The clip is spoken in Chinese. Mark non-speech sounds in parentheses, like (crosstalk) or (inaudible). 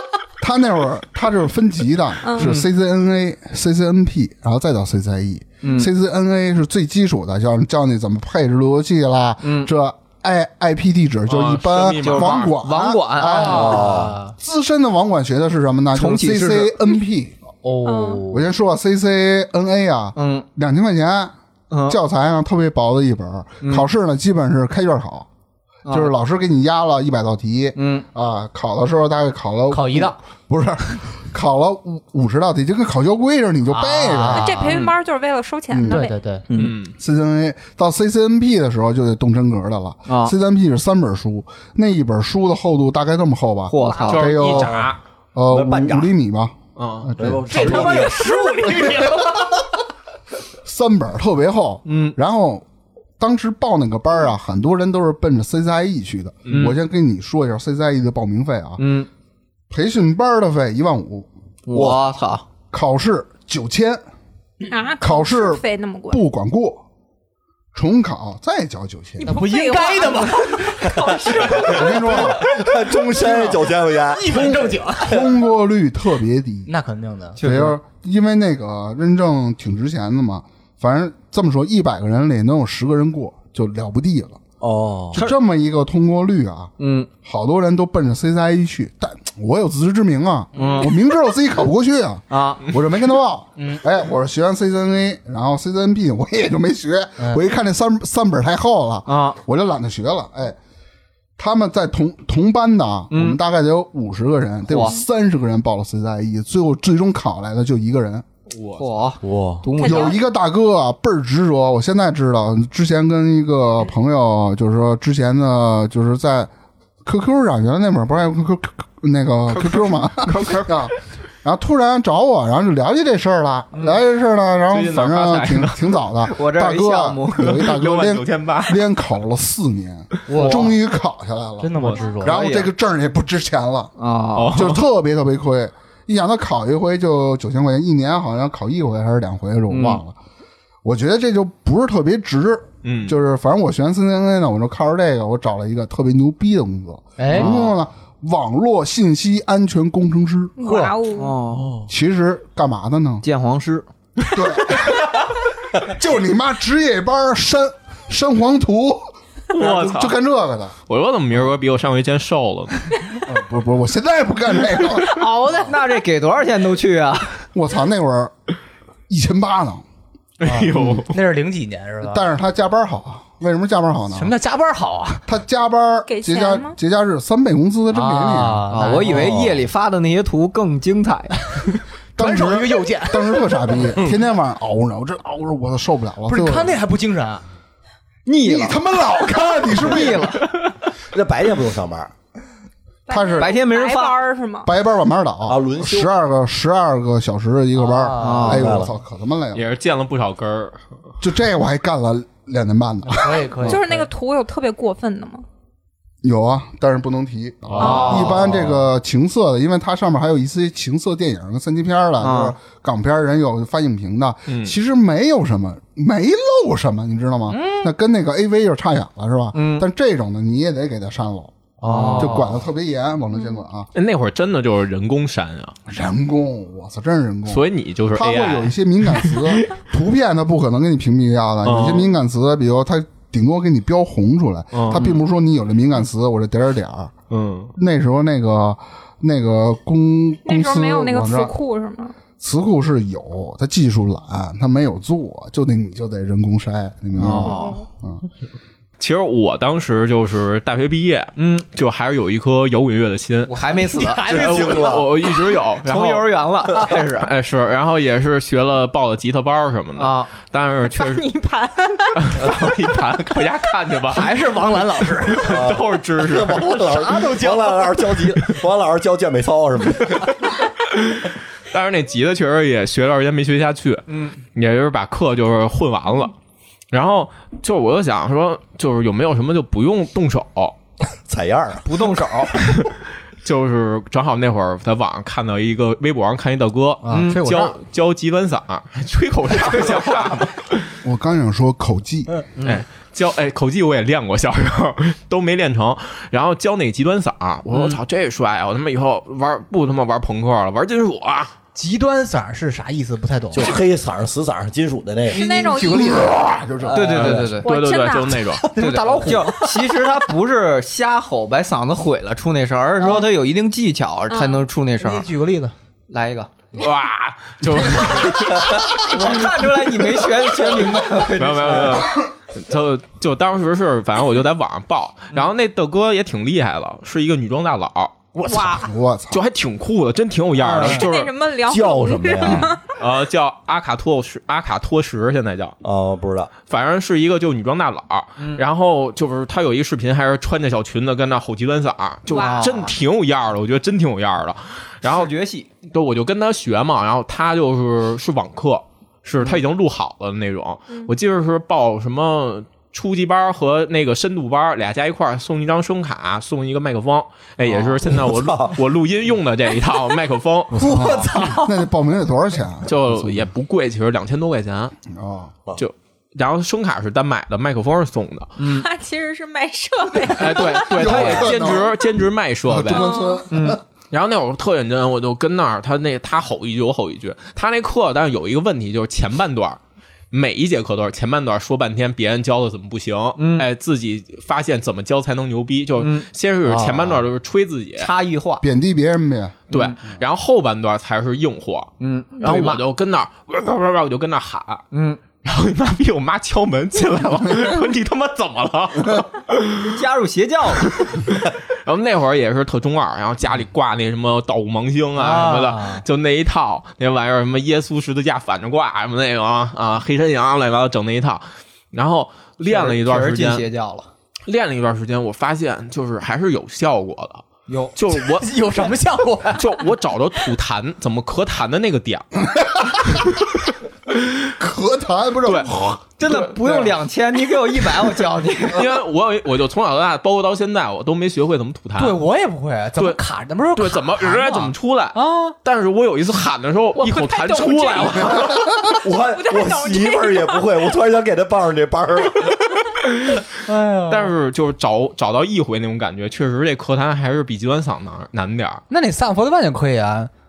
他那会儿他这是分级的，是 CCNA、CCNP，然后再到 E CCIE。CCNA 嗯是最基础的，教教你怎么配置路由器啦，嗯这 I IP 地址就是一啊般是密码网管网管啊。资深的网管学的是什么呢？就重是启试试 CCNP。哦，我先说啊 CCNA 啊，嗯两千块钱，嗯，教材啊特别薄的一本儿，考试呢基本是开卷考，就是老师给你压了一百道题啊嗯啊，考的时候大概考了考一道，不是，考了五五十道题，就跟考交规似的，你就背啊呗。这培训班就是为了收钱的对呗。对对，嗯， CCNA 到 CCNP 的时候就得动真格的了。啊 CCNP 是三本书，那一本书的厚度大概这么厚吧？我操，就是这一有扎，呃五半掌五厘米吧，嗯，啊这 (laughs) 这他妈有十五厘米，三本特别厚。嗯，然后当时报那个班儿啊，很多人都是奔着 CCIE E 去的。我先跟你说一下 CCIE 的报名费啊，嗯，培训班儿的费一万五，我操，考试九千，啊，考试费那么贵，不管过，重考再交九千。不应该的吗？我跟你说啊， (laughs) 中山九千块钱，一本正经，通过率特别嗯低，那肯定的。也就是因为那个认证挺值钱的嘛。反正这么说，一百个人里能有十个人过就了不地了。哦，就这么一个通过率啊，嗯，好多人都奔着 CCIE 去，但我有自知之明啊，我明知道自己考不过去啊，啊， (laughs) 我就没跟他报。哎，我是学完 CCNA，然后 CCNP (laughs) 我也就没学。我一看这三三本太厚了啊，我就懒得学了。哎，他们在同同班的啊，我们大概得有五十个人，得有嚯三十个人报了 CCIE，最后最终考来的就一个人。我我哇，独木有桥，一个大哥啊，倍儿执着。我现在知道，之前跟一个朋友，就是说之前呢，就是 (laughs) 在 QQ 上，原来那会儿不是还有 QQ 那个 QQ 吗？QQ 啊，然后突然找我，然后就聊起这事儿了，聊起这事儿呢，然后最近反哪发正财挺呢挺早的，我这大儿有一项目哥 (laughs) 有一大六哥万九连千八，连考了四年，终于考下来了，真他妈执着。然后这个证儿也不值钱了，啊，就特别特别亏。一想他考一回就九千块钱，一年好像考一回还是两回，我忘了。我觉得这就不是特别值，嗯， (laughs) 就是反正我学完 CCNA 呢，我就靠着这个，我找了一个特别牛逼的工作，啊哎什么，工作呢？网络信息安全工程师。哇哦，哦，？其实干嘛的呢鉴黄师，对，就是你妈值夜班删删黄图，我操就！干这个的。我说怎么明儿哥比我上回见瘦了呢？呃不是不是，我现在不干这个了。 (laughs) 熬的， (laughs) 那这给多少钱都去啊？我操，那会儿一千八呢，哎呦，那是零几年是吧？但是他加班好啊。为什么加班好呢什？么叫加班好 (laughs) 啊？他加班给节钱假吗节假日三倍工资，真给你。啊啊，我以为夜里发的那些图更精彩。当转手一个时右键， (laughs) 当时特傻逼，天天晚上熬着，我这熬着我都受不了了。不是最后他那还不精神啊？腻你了，他妈老看，你是不是也？那白天不用上班他是白天没人白班发，儿是吗？白班晚班倒啊轮休十二个十二个小时一个班啊儿，哎明呦白了我操，可他妈累了！嗯也是见了不少根儿。就这我还干了两年半呢，可以可以，就是那个图有特别过分的吗？有啊，但是不能提。哦一般这个情色的，因为它上面还有一些情色电影跟三级片儿了，啊就是港片儿人有发影评的，嗯其实没有什么，没漏什么，你知道吗？那跟那个 AV 就差远了，是吧？但这种的你也得给他删了，哦就管的特别严，网络监管啊，那会儿真的就是人工删啊，人工，我操，真是人工。所以你就是它嗯会有一 AI 些敏感 (laughs) 词，图片它不可能给你屏蔽掉的。嗯有些敏感词，比如它顶多给你标红出来，它并不是说你有了敏感词，我这点儿点儿点儿。嗯，那时候那个那个公那公时候司没有那个网词站库是吗？词库是有，它技术懒，它没有做，就得你就得人工筛，你明白哦吗？其实我当时就是大学毕业，嗯，就还是有一颗摇滚乐的心，我还没死，哎我我我一直有，然从后幼儿园 (laughs) 了开始哎是，然后也是学了报了吉他班儿什么的，啊，但是确实你 (laughs) 盘一盘回家看去吧，还是王兰老师，都是知识。王老师啥都教，王老师教吉，王老师教健美操什么的。但是那吉他确实也学段时间没学下去，嗯，也就是把课就是混完了。然后就我就想说，就是有没有什么就不用动手，采样啊， (laughs) 不动手，就是正好那会儿在网上看到一个微博上看一大哥嗯啊吹口教哨教基本嗓，吹口哨叫啥呢？我刚想说口技，哎，教哎口技我也练过，小时候都没练成。然后教那极端嗓，我说我操这帅啊！我他妈以后玩不他妈玩朋克了，玩金属啊！极端嗓是啥意思？不太懂。就黑嗓、死嗓、金属的那个。是那种举个例子，就这。对对对对对。我对对天对，哪就那种。 (laughs) 对对，大老虎就其实他不是瞎吼把嗓子毁了出那声儿，而是说他有一定技巧才能出那声你儿。举个例子，来一个，哇，就我看出来你没学学明白。 (laughs) 没有没有没有，就就当时是，反正我就在网上报，然后那豆哥也挺厉害的，是一个女装大佬，啊我哇，我操！就还挺酷的，真挺有样儿啊的，就那什是么聊叫什么呀？呃叫阿卡托什阿卡托什，现在叫，哦，不知道。反正是一个就女装大佬，然后就是她有一视频，还是穿着小裙子跟那吼极端嗓，就哇真挺有样儿的，我觉得真挺有样儿的。然后视觉系，对，我就跟他学嘛，然后他就是是网课，是他已经录好了那种。我记得是报什么初级班和那个深度班俩加一块儿送一张声卡，送一个麦克风。哎，也是现在我录、操我录音用的这一套麦克风，我操！那得报名得多少钱啊？就也不贵，其实两千多块钱。啊，就然后声卡是单买的，麦克风是送的。他其实是卖设备。哎，对对，有他也可兼职能哦兼职卖设备啊中。关村然后那会儿特认真，我就跟那儿，他那他吼一句，我吼一句。他那课，但是有一个问题，就是前半段儿每一节课都是前半段儿说半天别人教的怎么不行，哎，自己发现怎么教才能牛逼。就是先是前半段儿就是吹自己，差异化， (laughs) 贬低别人呗，对，然后后半段儿才是硬货。嗯，然后我就跟那儿，哇哇哇哇我就跟那儿喊，嗯，然后你妈逼我妈敲门进来了，说你他妈怎么了？加入邪教了，然后那会儿也是特中二，然后家里挂那什么盗五芒星啊啊什么的，就那一套那玩意儿，什么耶稣十字架反着挂什么那个啊啊，黑山羊乱七八糟整那一套，然后 (laughs) 练了一段时确实进间，邪教了。练了一段时间，我发现就是还是有效果的。有就是我 (laughs) 有什么效果？就我找着吐痰怎么咳痰的那个 (laughs) 点儿，咳痰 (laughs) 不是？对，真的不用两千，你给我一百，我教你。因为我有一我就从小到大，包括到现在，我都没学会怎么吐 (laughs) 痰。对我也不会，怎么卡？那不是对，怎么呃卡吗人怎么出来？啊？但是我有一次喊的时候，一口痰出来了，我我媳妇儿也不会，我突然想给她报上这班儿了。哎呦，但是就是找找到一回那种感觉，确实这咳痰还是比极端嗓难难点儿。那你萨姆佛德曼就可以啊。